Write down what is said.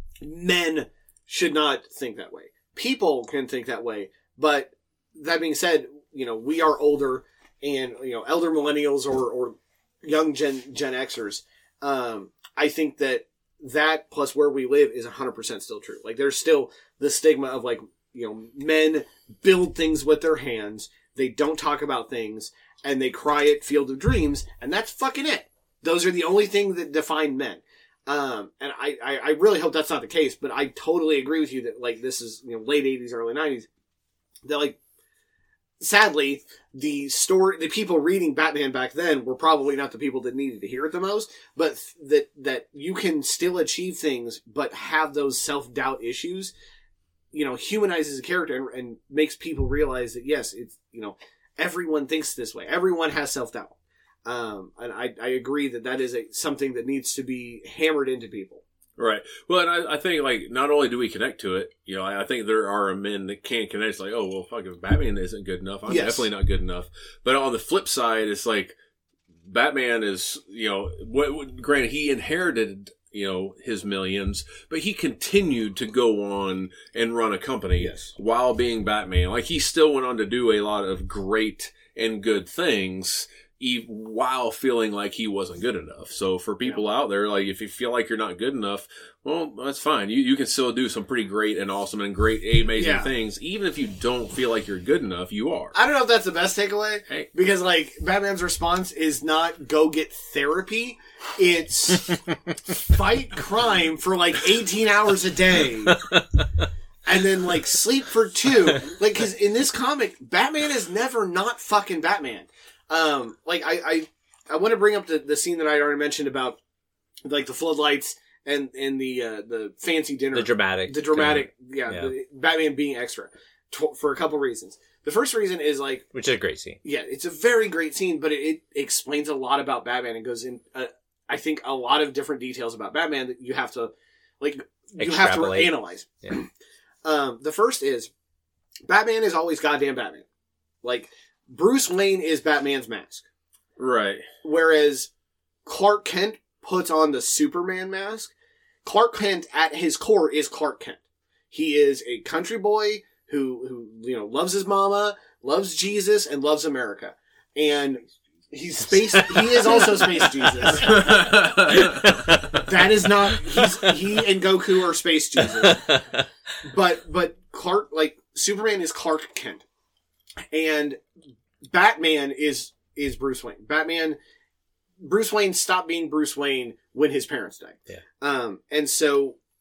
men should not think that way. People can think that way, but that being said, you know, we are older and, you know, elder millennials or, or young Gen, Gen Xers. Um, I think that that plus where we live is 100% still true. Like there's still the stigma of like, you know, men build things with their hands. They don't talk about things and they cry at Field of Dreams and that's fucking it. Those are the only things that define men. Um, and I, I, I really hope that's not the case, but I totally agree with you that like this is, you know, late eighties, early nineties. That like, sadly, the story, the people reading Batman back then were probably not the people that needed to hear it the most, but th- that, that you can still achieve things, but have those self-doubt issues, you know, humanizes a character and, and makes people realize that yes, it's, you know, everyone thinks this way. Everyone has self-doubt. Um, and I, I agree that that is a, something that needs to be hammered into people. Right. Well, and I, I think like not only do we connect to it, you know, I, I think there are men that can't connect. It's like, oh well, fuck, if Batman isn't good enough, I'm Yes. definitely not good enough. But on the flip side, it's like Batman is, you know, what, what, granted he inherited, you know, his millions, but he continued to go on and run a company Yes. while being Batman. Like he still went on to do a lot of great and good things. While feeling like he wasn't good enough. So for people out there, like if you feel like you're not good enough, well, that's fine. You you can still do some pretty great and awesome and great amazing Yeah. things, even if you don't feel like you're good enough. You are. I don't know if that's the best takeaway Hey. because like Batman's response is not go get therapy. It's fight crime for like 18 hours a day. And then like sleep for two. Like cause in this comic, Batman is never not fucking Batman. Um, like I, I, I want to bring up the, the scene that I already mentioned about like the floodlights and, and the, uh, the fancy dinner The dramatic. the dramatic, yeah, Yeah. The, Batman being extra tw- for a couple reasons. The first reason is like, Which is a great scene. yeah, it's a very great scene, but it, it explains a lot about Batman and goes in, uh, I think, a lot of different details about Batman that you have to, like, you have to analyze. Yeah. um, the first is Batman is always goddamn Batman. Like, Bruce Wayne is Batman's mask, Right. whereas Clark Kent puts on the Superman mask. Clark Kent, at his core, is Clark Kent. He is a country boy who, who you know, loves his mama, loves Jesus, and loves America. And he's space. he is also space Jesus. That is not. He's he and Goku are space Jesus. But but Clark, like Superman, is Clark Kent, and Batman is is Bruce Wayne. Batman Bruce Wayne stopped being Bruce Wayne when his parents died. Yeah. Um, and so